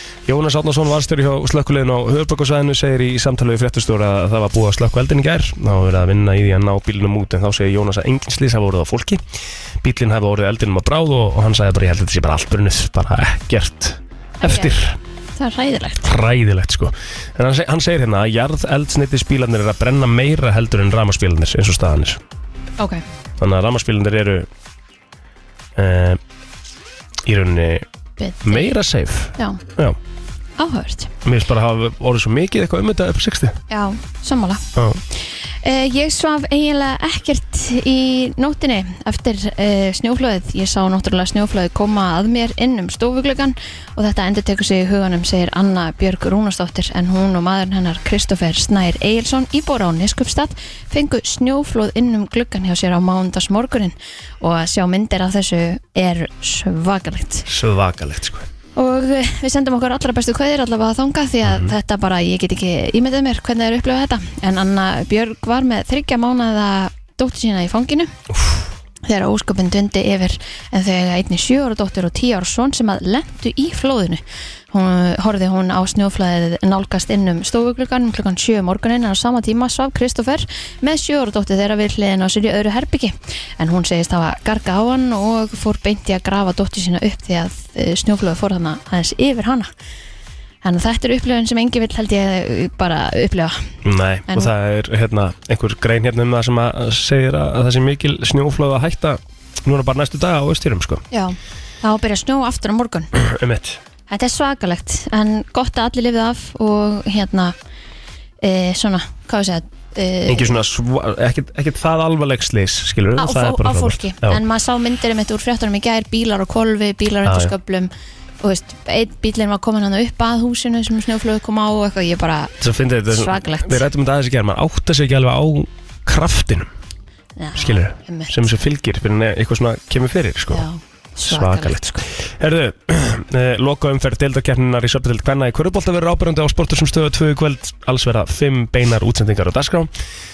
Jónas Átnarsson varstjóri hjá slökkulegin á höfbökkusvæðinu segir í samtali við fréttustóra að það var búið að slökku eldin í gær þá var verið að vinna í því að ná bílunum út en þá segir Jónas að engin slís hafa orðið á fólki bílinn hafa orðið eldinum á bráð og, og hann sagði bara ég held að þetta sé bara allt brunnið bara ekkert eftir það er ræðilegt hræðilegt sko en hann, seg, hann segir hérna að jarðeldsnittisbílarnir er að brenna meira heldur en ramaspílarnir eins og staðanir Ok, þannig að ramaspílarnir eru uh, í rauninni betri. meira safe Já, já áhört Mér finnst bara að hafa orðið svo mikið eitthvað um þetta upp á 60 Já, sammála Já. uh, Ég svaf eiginlega ekkert í nóttinni eftir uh, snjóflöðið Ég sá náttúrulega snjóflöðið koma að mér inn um stofuglögan og þetta endur tekur sig í huganum segir Anna Björg Rúnastóttir en hún og maður hennar Kristoffer Snær Egilson í bóra á Niskupstad fengu snjóflóð inn um gluggan hjá sér á mándas morgunin og að sjá myndir af þessu er svakalegt Svakalegt sko og eh, við sendum okkur allra bestu kveðir allavega þangað því að þetta bara, ég get ekki ímyndið mér hvernig það er upplöfað þetta en Anna Björg var með þryggja mánaða dóttir sína í fanginu þegar ósköpinn dundi yfir en þegar einni sjö ára dóttir og tíu ára son sem að lendu í flóðinu hún, horfði hún á snjóflæðið nálgast inn um stofugluggan um klukkan sjö morgunin en á sama tíma svaf Kristoffer með sjö ára dóttir þeirra við hliðin á sér í öðru herbyggi en hún segist hafa garga á hann og fór beinti að grafa dóttir sína upp því að snjóflóði fór þarna aðeins yfir hana Þannig að þetta er upplifun sem engi vill held ég bara upplifa Nei, En- og það er hérna, einhver grein hérna um það sem að segir að að það sé mikil snjóflóð að hætta núna bara næstu daga á austýrum sko, Já, þá byrja að snjóa aftur á morgun um eitt Þetta er svakalegt, en gott að allir lifið af og hérna e, svona, hvað við segja e, Engi svona, sva- ekkert ekkert það alvarleg slis, skilur á, á, á fólki en maður sá myndir um þetta úr fréttunum í gær bílar á kolfi, bílar Já, undir já. sköplum og veist, einn bílinn var komin hann upp að húsinu sem snjóflöðu kom á og eitthvað, ég bara Svo fyndið þetta, Svakalegt. við rættum þetta aðeins í gerð, maður átta sig ekki alveg á kraftinum, ja, skilur einmitt. sem þessu fylgir fyrir en eitthvað svona kemur fyrir sko. Já, Svakalegt, svakalegt sko. Herðu, loka umferð deildakerninar í söpudeld Kvenna í Körubólta verður ábyrjandi á sportur sem stöðu tvö í kvöld, alls verða fimm beinar útsendingar á dagskrá